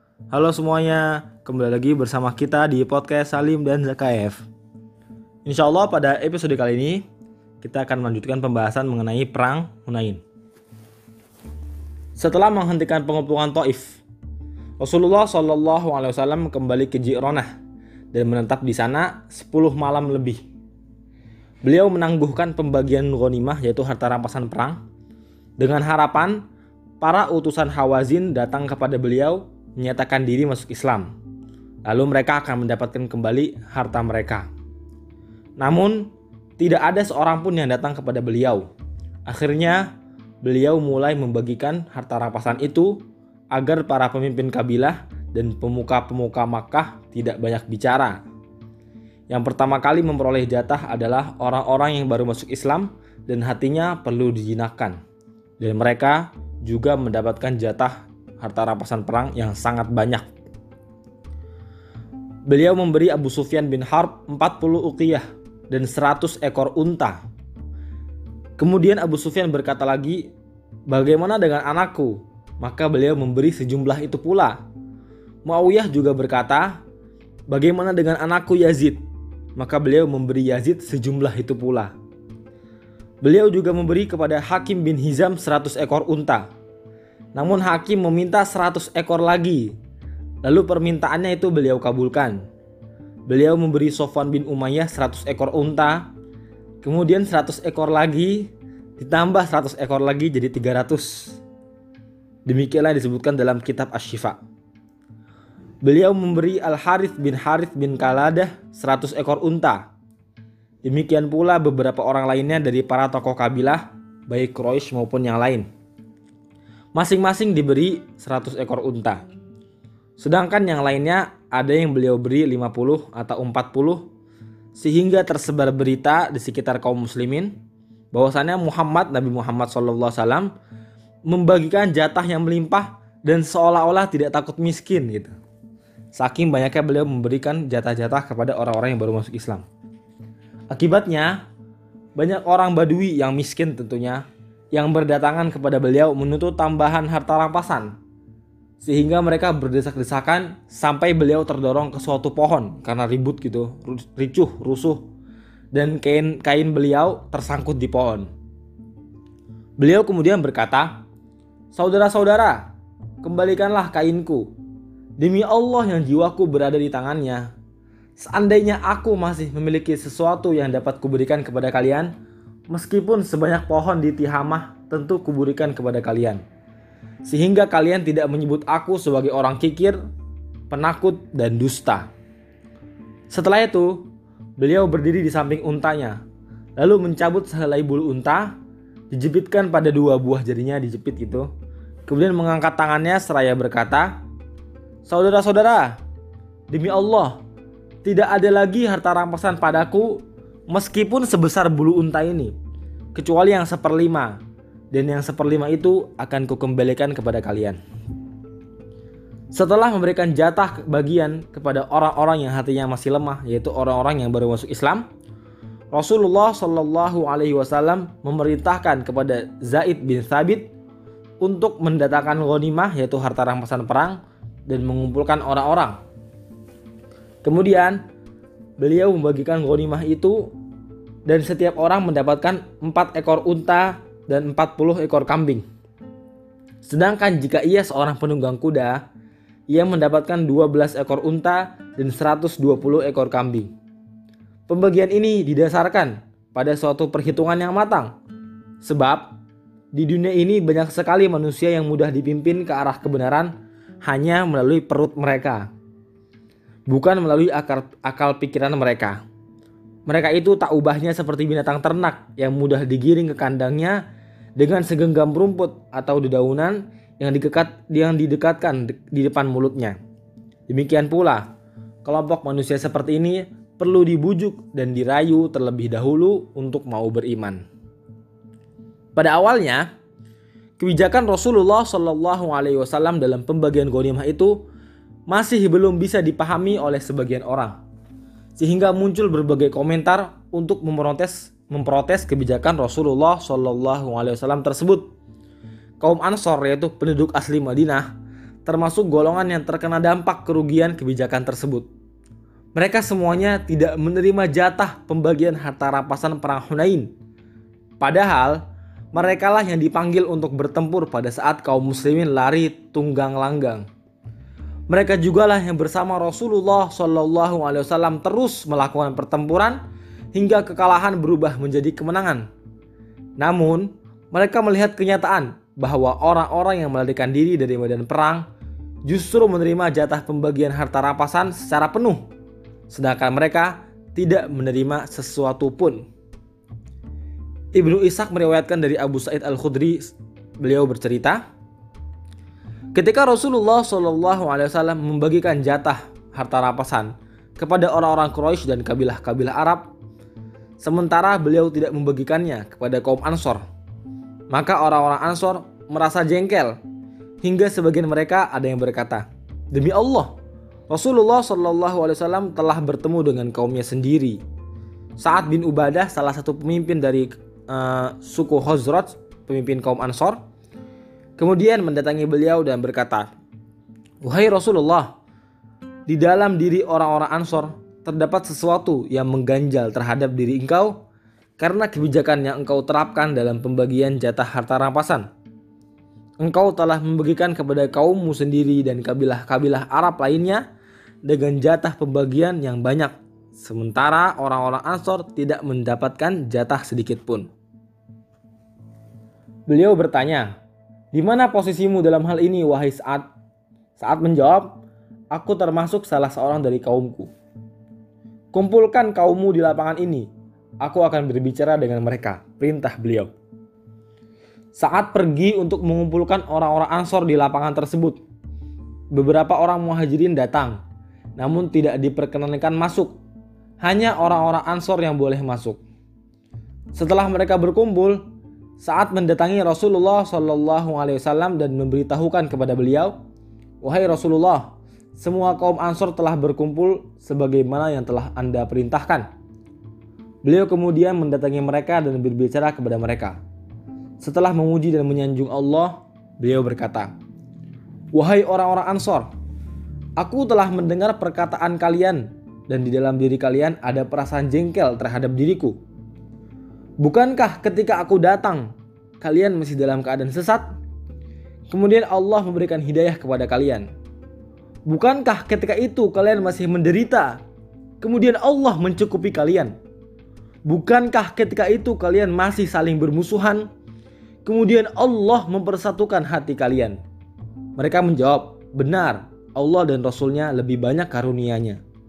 Halo semuanya, kembali lagi bersama kita di podcast Salim dan Zakaev. Insya Allah pada episode kali ini kita akan melanjutkan pembahasan mengenai perang Hunain. Setelah menghentikan pengepungan Taif, Rasulullah Wasallam kembali ke Jironah dan menetap di sana 10 malam lebih. Beliau menangguhkan pembagian ghanimah yaitu harta rampasan perang dengan harapan para utusan Hawazin datang kepada beliau menyatakan diri masuk Islam. Lalu mereka akan mendapatkan kembali harta mereka. Namun, tidak ada seorang pun yang datang kepada beliau. Akhirnya, beliau mulai membagikan harta rampasan itu agar para pemimpin kabilah dan pemuka-pemuka Makkah tidak banyak bicara. Yang pertama kali memperoleh jatah adalah orang-orang yang baru masuk Islam dan hatinya perlu dijinakkan. Dan mereka juga mendapatkan jatah harta rampasan perang yang sangat banyak. Beliau memberi Abu Sufyan bin Harb 40 uqiyah dan 100 ekor unta. Kemudian Abu Sufyan berkata lagi, "Bagaimana dengan anakku?" Maka beliau memberi sejumlah itu pula. Muawiyah juga berkata, "Bagaimana dengan anakku Yazid?" Maka beliau memberi Yazid sejumlah itu pula. Beliau juga memberi kepada Hakim bin Hizam 100 ekor unta. Namun Hakim meminta 100 ekor lagi. Lalu permintaannya itu beliau kabulkan. Beliau memberi Sofwan bin Umayyah 100 ekor unta. Kemudian 100 ekor lagi ditambah 100 ekor lagi jadi 300. Demikianlah disebutkan dalam kitab Asy-Syifa. Beliau memberi Al-Harith bin Harith bin Kaladah 100 ekor unta. Demikian pula beberapa orang lainnya dari para tokoh kabilah, baik Quraisy maupun yang lain. Masing-masing diberi 100 ekor unta. Sedangkan yang lainnya ada yang beliau beri 50 atau 40 sehingga tersebar berita di sekitar kaum muslimin bahwasannya Muhammad Nabi Muhammad SAW membagikan jatah yang melimpah dan seolah-olah tidak takut miskin gitu. Saking banyaknya beliau memberikan jatah-jatah kepada orang-orang yang baru masuk Islam. Akibatnya, banyak orang Badui yang miskin tentunya yang berdatangan kepada beliau menuntut tambahan harta rampasan. Sehingga mereka berdesak-desakan sampai beliau terdorong ke suatu pohon karena ribut gitu, ricuh, rusuh. Dan kain kain beliau tersangkut di pohon. Beliau kemudian berkata, "Saudara-saudara, kembalikanlah kainku Demi Allah yang jiwaku berada di tangannya, seandainya aku masih memiliki sesuatu yang dapat kuberikan kepada kalian, meskipun sebanyak pohon di Tihamah tentu kuberikan kepada kalian. Sehingga kalian tidak menyebut aku sebagai orang kikir, penakut, dan dusta. Setelah itu, beliau berdiri di samping untanya, lalu mencabut sehelai bulu unta, dijepitkan pada dua buah jarinya dijepit gitu. Kemudian mengangkat tangannya seraya berkata, Saudara-saudara, demi Allah, tidak ada lagi harta rampasan padaku meskipun sebesar bulu unta ini, kecuali yang seperlima, dan yang seperlima itu akan kukembalikan kepada kalian. Setelah memberikan jatah bagian kepada orang-orang yang hatinya masih lemah, yaitu orang-orang yang baru masuk Islam, Rasulullah Shallallahu Alaihi Wasallam memerintahkan kepada Zaid bin Thabit untuk mendatangkan ghanimah yaitu harta rampasan perang dan mengumpulkan orang-orang. Kemudian beliau membagikan ghanimah itu dan setiap orang mendapatkan 4 ekor unta dan 40 ekor kambing. Sedangkan jika ia seorang penunggang kuda, ia mendapatkan 12 ekor unta dan 120 ekor kambing. Pembagian ini didasarkan pada suatu perhitungan yang matang. Sebab di dunia ini banyak sekali manusia yang mudah dipimpin ke arah kebenaran hanya melalui perut mereka, bukan melalui akal, akal pikiran mereka. Mereka itu tak ubahnya seperti binatang ternak yang mudah digiring ke kandangnya dengan segenggam rumput atau dedaunan yang dikekat yang didekatkan di depan mulutnya. Demikian pula, kelompok manusia seperti ini perlu dibujuk dan dirayu terlebih dahulu untuk mau beriman. Pada awalnya, kebijakan Rasulullah Shallallahu Alaihi Wasallam dalam pembagian ghanimah itu masih belum bisa dipahami oleh sebagian orang, sehingga muncul berbagai komentar untuk memprotes memprotes kebijakan Rasulullah Shallallahu Alaihi Wasallam tersebut. Kaum Ansor yaitu penduduk asli Madinah termasuk golongan yang terkena dampak kerugian kebijakan tersebut. Mereka semuanya tidak menerima jatah pembagian harta rampasan perang Hunain. Padahal merekalah yang dipanggil untuk bertempur pada saat kaum muslimin lari tunggang langgang. Mereka jugalah yang bersama Rasulullah Shallallahu Alaihi Wasallam terus melakukan pertempuran hingga kekalahan berubah menjadi kemenangan. Namun, mereka melihat kenyataan bahwa orang-orang yang melarikan diri dari medan perang justru menerima jatah pembagian harta rampasan secara penuh, sedangkan mereka tidak menerima sesuatu pun. Ibnu Ishaq meriwayatkan dari Abu Sa'id Al-Khudri, beliau bercerita, ketika Rasulullah Shallallahu Alaihi Wasallam membagikan jatah harta rampasan kepada orang-orang Quraisy dan kabilah-kabilah Arab, sementara beliau tidak membagikannya kepada kaum Ansor maka orang-orang Ansor merasa jengkel hingga sebagian mereka ada yang berkata, "Demi Allah, Rasulullah Shallallahu alaihi wasallam telah bertemu dengan kaumnya sendiri." Saat bin Ubadah, salah satu pemimpin dari uh, suku Khazraj, pemimpin kaum Ansor, kemudian mendatangi beliau dan berkata, "Wahai Rasulullah, di dalam diri orang-orang Ansor terdapat sesuatu yang mengganjal terhadap diri engkau karena kebijakan yang engkau terapkan dalam pembagian jatah harta rampasan. Engkau telah membagikan kepada kaummu sendiri dan kabilah-kabilah Arab lainnya dengan jatah pembagian yang banyak, sementara orang-orang Ansor tidak mendapatkan jatah sedikit pun. Beliau bertanya, "Di mana posisimu dalam hal ini, wahai Saat?" Saat menjawab, "Aku termasuk salah seorang dari kaumku." Kumpulkan kaummu di lapangan ini, aku akan berbicara dengan mereka, perintah beliau. Saat pergi untuk mengumpulkan orang-orang Ansor di lapangan tersebut, beberapa orang muhajirin datang, namun tidak diperkenankan masuk. Hanya orang-orang Ansor yang boleh masuk. Setelah mereka berkumpul, saat mendatangi Rasulullah Shallallahu Alaihi Wasallam dan memberitahukan kepada beliau, wahai Rasulullah, semua kaum Ansor telah berkumpul sebagaimana yang telah anda perintahkan. Beliau kemudian mendatangi mereka dan berbicara kepada mereka. Setelah memuji dan menyanjung Allah, beliau berkata, "Wahai orang-orang Ansor, aku telah mendengar perkataan kalian dan di dalam diri kalian ada perasaan jengkel terhadap diriku. Bukankah ketika aku datang, kalian masih dalam keadaan sesat? Kemudian Allah memberikan hidayah kepada kalian. Bukankah ketika itu kalian masih menderita? Kemudian Allah mencukupi kalian. Bukankah ketika itu kalian masih saling bermusuhan? Kemudian Allah mempersatukan hati kalian. Mereka menjawab, benar, Allah dan Rasulnya lebih banyak karunianya.